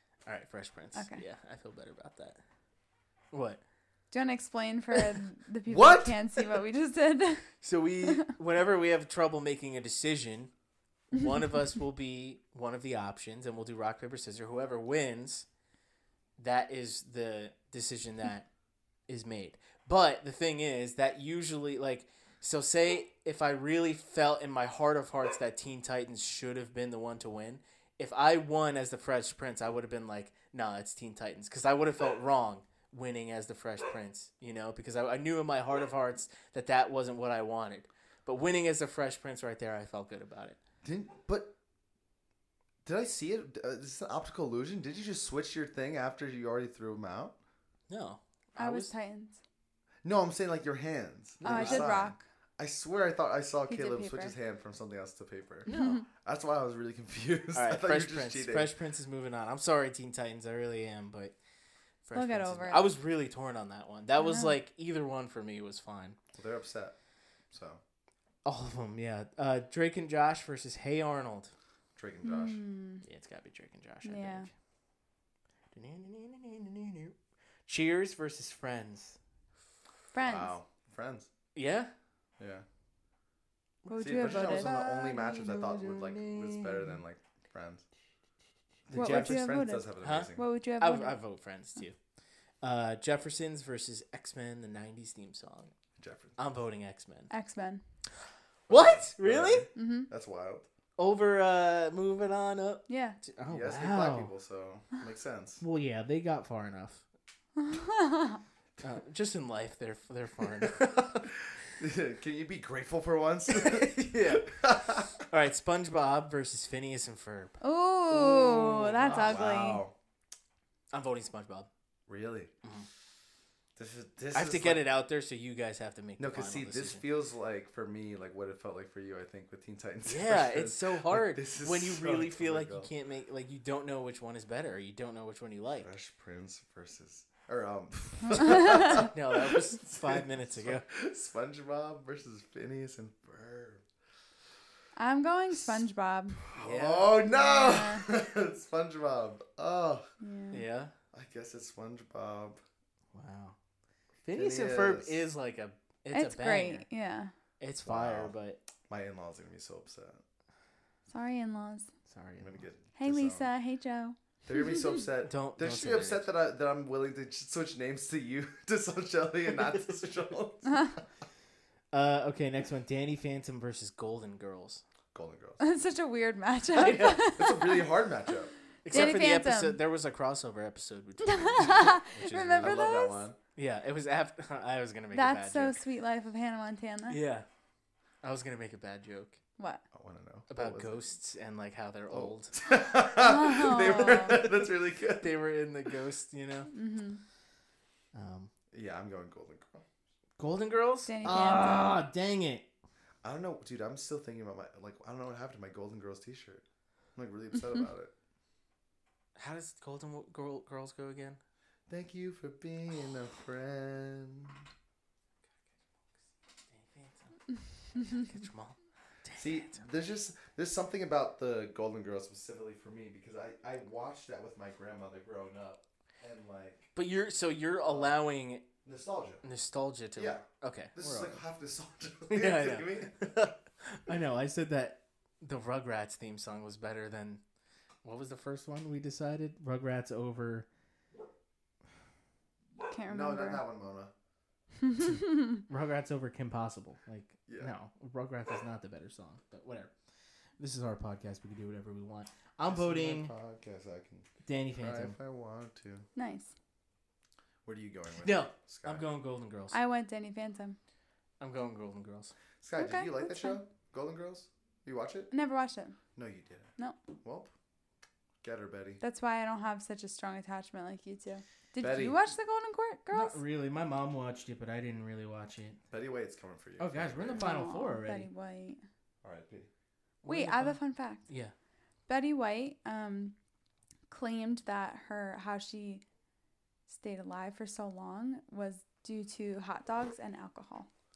All right, Fresh Prince. Okay. Yeah, I feel better about that. What? Do you want to explain for the people What? who can't see what we just did? So we, whenever we have trouble making a decision, one of us will be one of the options, and we'll do rock paper scissors. Whoever wins, that is the decision that is made. But the thing is that usually, like, So say if I really felt in my heart of hearts that Teen Titans should have been the one to win. If I won as the Fresh Prince, I would have been like, nah, it's Teen Titans, because I would have felt wrong winning as the Fresh Prince, you know, because I, I knew in my heart of hearts that that wasn't what I wanted. But winning as the Fresh Prince right there, I felt good about it. Didn't but did I see it? Uh, Is this an optical illusion? Did you just switch your thing after you already threw them out? No, I, was, Titans. No, I'm saying like your hands. Oh, I your did side. rock. I swear I thought I saw He did Caleb switch paper. his hand from something else to paper. no. That's why I was really All confused. I right, Fresh thought you were just Prince. cheating. Fresh Prince is moving on. I'm sorry, Teen Titans. I really am, but Fresh We'll get Prince is- over it. I was really torn on that one. That was know. like either one for me was fine. Well, they're upset. So All of them, yeah. Uh, Drake and Josh versus Hey Arnold. Drake and Josh. Hmm. Yeah, it's gotta be Drake and Josh. I Yeah. think. Cheers versus Friends. Friends. Wow, friends. Yeah. Yeah. What would See, you have Fresh Prince was voted? one of the only matches I thought would like was better than like Friends. The What would Jeffersons you have Friends voted? does have an Huh? amazing. What would you have I, voted? I vote Friends too. Uh, Jeffersons versus X Men, the '90s theme song. Jefferson. I'm voting X Men. X Men. What? Really? Mm-hmm. That's wild. Over uh, moving on up. Yeah. To, oh yes, hate black wow. people, so makes sense. Well, yeah, they got far enough. Uh, just in life, they're they're far enough. Can you be grateful for once? yeah. All right, SpongeBob versus Phineas and Ferb. Ooh, Oh, that's ugly. Wow. I'm voting SpongeBob. Really? This is this. Mm-hmm. I have to is get like- it out there so you guys have to make No, the because final see, this decision. feels like for me, like what it felt like for you. I think with Teen Titans. yeah, Fresh it's so Prince. hard Like, this is when you so really feel like you difficult. can't make like you don't know which one is better or you don't know which one you like. Fresh Prince versus or um. No, that was five minutes ago. SpongeBob versus Phineas and Ferb. I'm going SpongeBob. Yeah, Oh no! Yeah. SpongeBob. Oh, Yeah. yeah. I guess it's SpongeBob. Wow, Phineas and Ferb Phineas. is like a it's, It's a banger. great. Yeah. It's fire, Wow. but My in-laws are gonna be so upset. Sorry, in laws. sorry, I'm gonna get. Hey, disowned. Lisa. Hey, Joe. They're gonna be so upset. Don't- They're don't just say gonna be their upset that I that I'm willing to ch- switch names to you to Shelly and not to Jones. Uh, okay, next one. Danny Phantom versus Golden Girls. Golden Girls. That's such a weird I know. matchup. That's a really hard matchup. Except Danny for the Phantom. episode, there was a crossover episode between. them, which is Remember I really- love that those? one. Yeah, it was after. I was gonna make That's a so bad sweet. Life of Hannah Montana. joke. Yeah, I was gonna make a bad joke What? I want to know about What was Oh. ghosts and like how they're old. it? they were. That's really good. They were in the ghost, you know. Mm-hmm. Um, Yeah, I'm going Golden Girl. Golden Girls. Danny ah, dang it! I don't know, dude. I'm still thinking about my like. I don't know what happened to my Golden Girls T-shirt. I'm like really upset about it. How does Golden Wo- Girl, Girls go again? Thank you for being a friend. Danny Phantom. Catch 'em all. Danny See, Phantom. there's just there's something about the Golden Girls specifically for me because I I watched that with my grandmother growing up and like but you're so you're allowing nostalgia. nostalgia to. Yeah. Okay. This we're is over. like half nostalgia. Yeah, I know. You know what I mean? I know. I said that the Rugrats theme song was better than what was the first one we decided? Rugrats over. Can't No, remember. not that one, Mona. Rugrats over Kim Possible. Like, Yeah. no, Rugrats is not the better song, but whatever. This is our podcast. We can do whatever we want. I'm voting Podcast. I can Danny cry Phantom. if I want to. nice. What are you going with? No, Sky. I'm going Golden Girls. I went Danny Phantom. I'm going Golden Girls. Sky, Okay, did you like that that's show, fine. Golden Girls? You watch it? Never watched it. No, you didn't. No. Well, get her, Betty. That's why I don't have such a strong attachment like you two. Did Betty. you watch the Golden Court Girls? Not really. My mom watched it, but I didn't really watch it. Betty White's coming for you. Oh, guys, we're in the Betty. Final Aw, Four already. Betty White. All right, Betty. Wait, I have a fun fact. Yeah. Betty White um, claimed that her how she stayed alive for so long was due to hot dogs and alcohol.